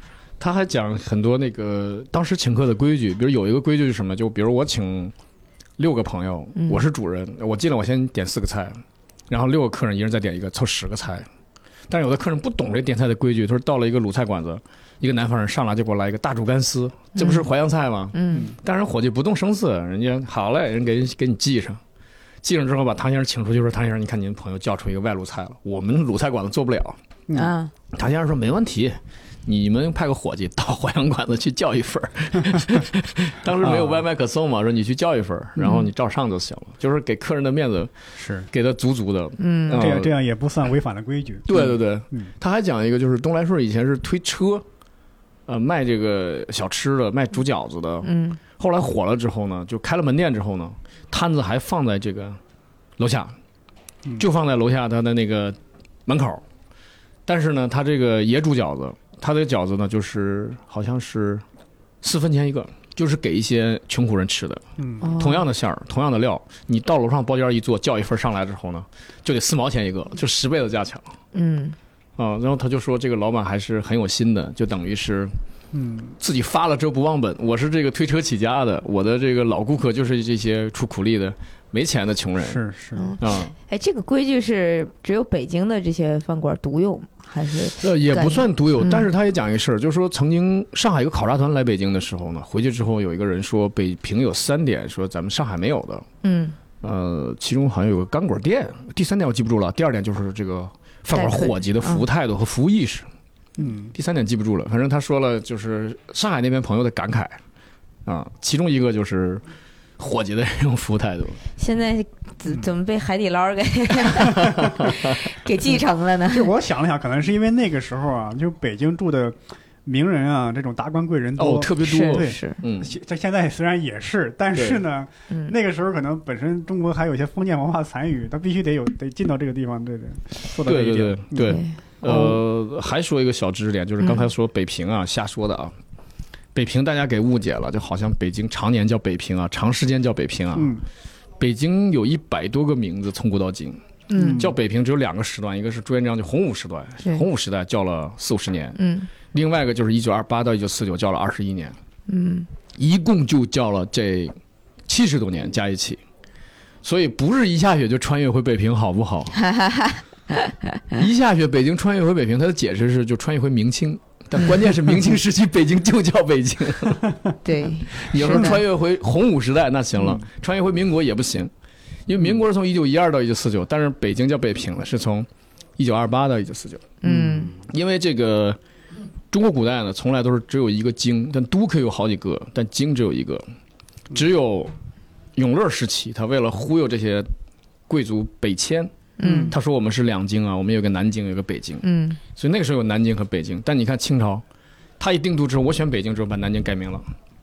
他还讲很多那个当时请客的规矩，比如有一个规矩是什么？就比如我请六个朋友，嗯我是主人，我进来我先点四个菜，然后六个客人一人再点一个，凑十个菜。但是有的客人不懂这点菜的规矩，他说到了一个鲁菜馆子，一个南方人上来就给我来一个大煮干丝，这不是淮扬菜吗？嗯但是伙计不动声色，人家好嘞，人给给你记上，记上之后把唐先生请出去说：“唐先生，你看您朋友叫出一个外鲁菜了，我们鲁菜馆子做不了。”嗯啊，唐先生说没问题，你们派个伙计到淮扬馆子去叫一份儿。 当时没啊有外卖可送嘛，说你去叫一份儿，然后嗯你照上就行了，就是给客人的面子是给的足足的。嗯这呃样这样也不算违反了规矩。对对对嗯，他还讲一个，就是东来顺以前是推车，呃，卖这个小吃的，卖煮饺子的。嗯后来火了之后呢，就开了门店之后呢，摊子还放在这个楼下，嗯就放在楼下他的那个门口。但是呢，他这个也煮饺子，他的饺子呢就是好像是四分钱一个，就是给一些穷苦人吃的。嗯，哦同样的馅儿，同样的料，你到楼上包间一坐，叫一份上来之后呢，就得四毛钱一个，就十倍的价钱嗯啊、然后他就说，这个老板还是很有心的，就等于是嗯，自己发了之后不忘本。我是这个推车起家的，我的这个老顾客就是这些出苦力的、没钱的穷人是是，嗯，啊。哎，这个规矩是只有北京的这些饭馆独有吗？还是呃，也不算独有，嗯但是他也讲一事儿，就是说曾经上海有个考察团来北京的时候呢，回去之后有一个人说北平有三点，说咱们上海没有的。嗯呃，其中好像有个干果店，第三点我记不住了，第二点就是这个饭馆伙计的服务态度和服务意识，嗯第三点记不住了。反正他说了，就是上海那边朋友的感慨啊，其中一个就是伙计的这种服务态度。现在怎怎么被海底捞给给继承了呢？这我想了想，可能是因为那个时候啊，就北京住的名人啊，这种达官贵人多。哦，特别多，是对是，嗯，现这现在虽然也是，但是呢，嗯，那个时候可能本身中国还有一些封建文化残余，他必须得有得进到这个地方，对对，做到这对一对点对。对。哦，呃，还说一个小知识点，就是刚才说北平啊，瞎说的啊。北平大家给误解了，就好像北京常年叫北平啊，长时间叫北平啊。嗯北京有一百多个名字，从古到今嗯叫北平只有两个时段，一个是朱元璋就洪武时代，对洪武时代叫了四五十年，嗯另外一个就是一九二八到一九四九叫了二十一年，嗯一共就叫了这七十多年加一起，所以不是一下雪就穿越回北平，好不好？一下雪北京穿越回北平，他的解释是就穿越回明清，但关键是明清时期北京就叫北京。对，你要说是的穿越回洪武时代那行了嗯，穿越回民国也不行，因为民国是从一九一二到一九四九，但是北京叫北平了，是从一九二八到一九四九。嗯因为这个中国古代呢，从来都是只有一个京，但都可以有好几个，但京只有一个。只有永乐时期，他为了忽悠这些贵族北迁，嗯他说我们是两京啊，我们有个南京，有个北京，嗯所以那个时候有南京和北京。但你看清朝，他一定都之后，我选北京之后把南京改名了，